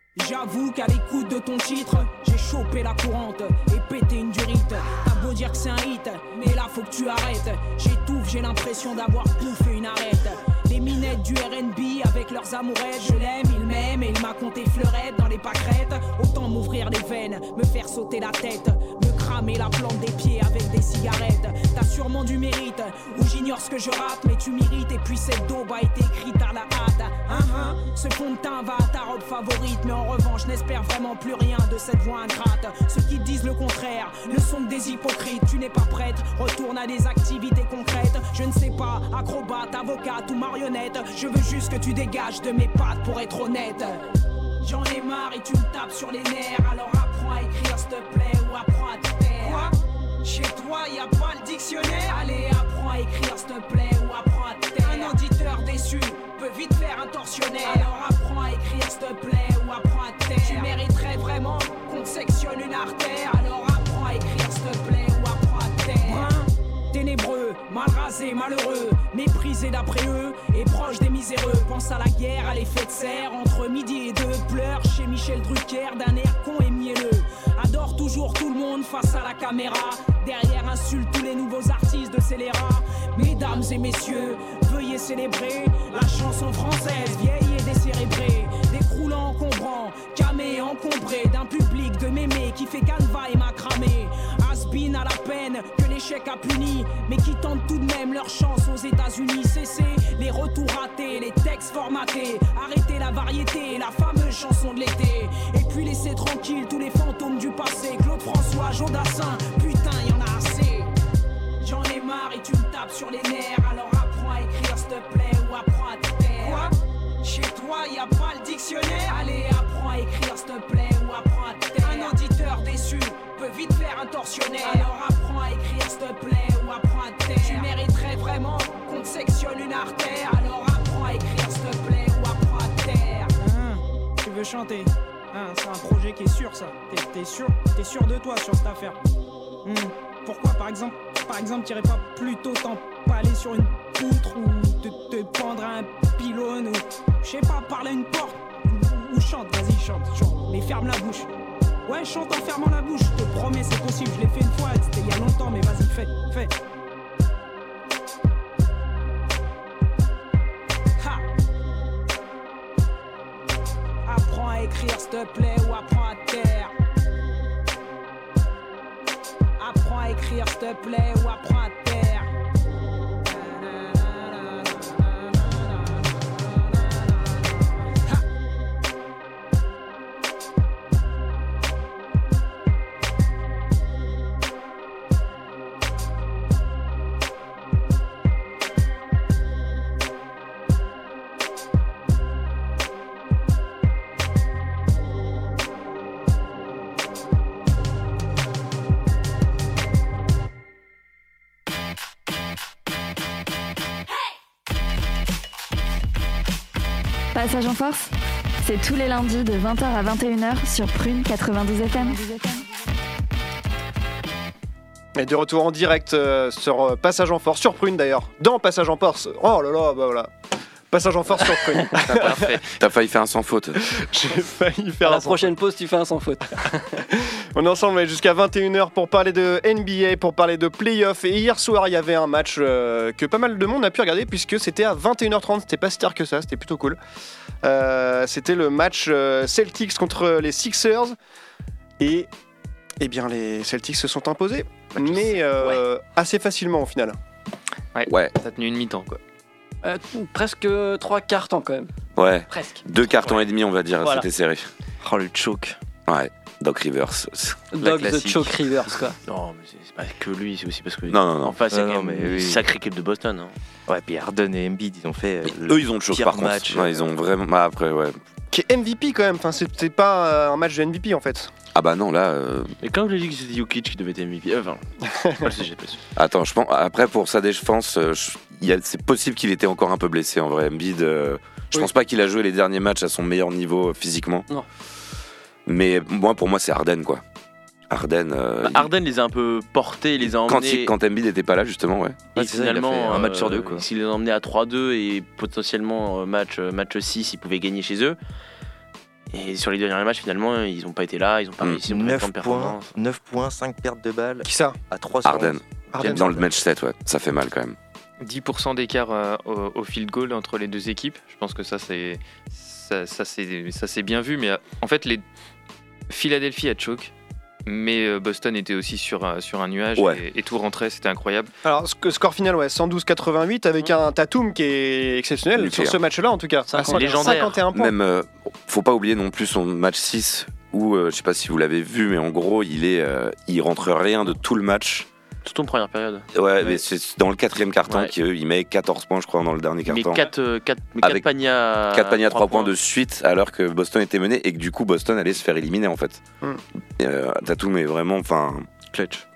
J'avoue qu'à l'écoute de ton titre, j'ai chopé la courante et pété une durite. T'as beau dire que c'est un hit, mais là faut que tu arrêtes. J'étouffe, j'ai l'impression d'avoir bouffé une arête. Les minettes du RB avec leurs amourettes, je l'aime, il m'aime et il m'a compté fleurette dans les pâquerettes. Autant m'ouvrir les veines, me faire sauter la tête, me cramer la plante des pieds avec des cigarettes. T'as sûrement du mérite, ou j'ignore ce que je rate, mais tu m'irrites. Et puis cette daube a été écrite à la hâte. Hein, hein, ce fond de teint va à ta robe favorite, mais en revanche, n'espère vraiment plus rien de cette voix ingrate. Ceux qui disent le contraire ne sont que des hypocrites. Tu n'es pas prêtre, retourne à des activités concrètes. Je ne sais pas, acrobate, avocate ou marionnette. Je veux juste que tu dégages de mes pattes pour être honnête. J'en ai marre et tu me tapes sur les nerfs. Alors apprends à écrire, s'il te plaît, ou apprends à te taire. Chez toi, y a pas le dictionnaire. Allez, apprends à écrire, s'il te plaît, ou apprends à te taire. Un auditeur déçu peut vite faire un tortionnaire. Alors apprends à écrire, s'il te plaît, ou apprends à te taire. Tu mériterais vraiment qu'on te sectionne une artère. Alors apprends à écrire, s'il te plaît, ou apprends à te taire. Brun, Hein ténébreux, mal rasé, malheureux, méprisé d'après eux et proche des miséreux. Pense à la guerre, à l'effet de serre, entre midi et deux. Pleure chez Michel Drucker d'un air con et mielleux. Adore toujours tout le monde face à la caméra. Derrière insulte tous les nouveaux artistes de scélérat. Mesdames et messieurs, veuillez célébrer la chanson française, vieille et décérébrée. Décroulant, encombrant, camé, encombré d'un public de mémé qui fait canevas et macramé. Aspin à la peine que l'échec a puni, mais qui tentent tout de même leur chance aux États-Unis. Cessez les retours ratés, les textes formatés. Arrêtez la variété, la fameuse chanson de l'été. Et puis laissez tranquille tous les fantômes du passé. Claude François, Jodassin, putain, y en a assez. J'en ai marre et tu me tapes sur les nerfs. Alors apprends à écrire, s'il te plaît, ou apprends à te taire. Chez toi, y a pas le dictionnaire. Allez, apprends à écrire, s'il te plaît, ou apprends à te taire. Un auditeur déçu peut vite faire un tortionnaire. Alors apprends à écrire, s'il te plaît, ou apprends à te taire. Tu mériterais vraiment qu'on te sectionne une artère. Alors apprends à écrire, s'il te plaît, ou apprends à te taire. tu veux chanter Hein, C'est un projet qui est sûr, ça. T'es- T'es sûr, t'es sûr de toi sur cette affaire. Hmm, Pourquoi, par exemple, par exemple, t'irais pas plutôt t'empaler sur une poutre ou te, te pendre à un pylône ou, je sais pas, parler à une porte ou, ou chante, vas-y, chante, chante, mais ferme la bouche. Ouais, chante en fermant la bouche, je te promets, c'est possible, je l'ai fait une fois, c'était il y a longtemps, mais vas-y, fais, fais. Ha Apprends à écrire, s'il te plaît, ou apprends à taire. Apprends à écrire, s'il te plaît, ou apprends à taire. Passage en force, c'est tous les lundis de 20h à 21h sur Prune 92 FM. Et de retour en direct euh, sur euh, Passage en Force, sur Prune d'ailleurs. Dans Passage en Force. Oh là là, bah voilà. Passage en Force sur Prune. Parfait. T'as failli faire un sans faute. J'ai failli À faire la un prochaine prochaine. pause, tu fais un sans faute. On est ensemble ouais, jusqu'à 21h pour parler de NBA, pour parler de playoffs. Et hier soir, il y avait un match euh, que pas mal de monde a pu regarder puisque c'était à 21h30. C'était pas si tard que ça, c'était plutôt cool. Euh, c'était le match euh, Celtics contre les Sixers. Et eh bien, les Celtics se sont imposés, mais euh, assez facilement au final. Ouais, Ça a tenu une mi-temps, quoi. Euh, presque trois cartons quand même. ouais. Presque. Deux cartons et demi, on va dire, Voilà. c'était serré. Oh, le choke. Ouais, Doc Rivers. Dog the classique. Choke Rivers quoi. Non, mais c'est c'est pas que lui, c'est aussi parce que. Non, non, non. En face, il y a Ah, quand non, même mais une oui. sacrée équipe de Boston. hein. Ouais, puis Harden et Embiid, ils ont fait. euh, le Eux, ils ont de choses pire par contre. match. euh, Ouais, ils ont vraiment. bah, après, ouais. Qui est MVP quand même. Enfin, c'était pas euh, un match de MVP en fait. Ah bah non, là. euh, Mais quand je l'ai dit que c'était Jokic qui devait être MVP, euh, enfin, c'est pas le sujet, pas le sujet. Attends, je pense. Après, pour sa défense, euh, je- il y a- c'est possible qu'il était encore un peu blessé en vrai. Embiid, euh, je Oui. pense pas qu'il a joué les derniers matchs à son meilleur niveau euh, physiquement. Non. Mais moi, pour moi, c'est Arden, quoi. Arden. euh, Bah, il- Arden les a un peu portés, les a quand, emmenés. il- quand Embiid n'était pas là, justement, ouais. et Ouais, c'est ça, il a finalement, euh, fait un match sur deux, quoi. S'ils les ont emmenés à 3-2 et potentiellement euh, match, euh, match 6, ils pouvaient gagner chez eux. Et sur les deux derniers matchs, finalement, ils n'ont pas été là, Ah, ils n'ont pas Mm. réussi à montrer 9 tant de points, performance. 9 points, 5 pertes de balles Qui ça à 3 Arden. Arden. Dans le match 7, ouais. Ça fait mal, quand même. 10% d'écart euh, au, au field goal entre les deux équipes. Je pense que ça, c'est ça, ça, c'est- ça s'est bien vu. Mais euh, en fait, les Philadelphie a choke, mais euh, Boston était aussi sur, euh, sur un nuage Ouais. et, et tout rentrait. C'était incroyable. Alors, sc- score final, ouais, 112-88 avec un Tatum qui est exceptionnel Nucléaire. sur ce match-là, en tout cas. Ça, c'est 50 légendaire. 51 points. Même, euh, faut pas oublier non plus son match 6, où, euh, je sais pas si vous l'avez vu, mais en gros, il, est, euh, il rentre rien de tout le match. Tout en première période. Ouais, mais c'est dans le quatrième carton Ouais. qu'il il met 14 points, je crois, dans le dernier Mais euh, carton. 4, Avec paniers à 4 paniers à 3 points de dessus. suite alors que Boston était mené et que du coup Boston allait se faire éliminer en fait. Hmm. Et, euh, Tatum est vraiment enfin Clutch.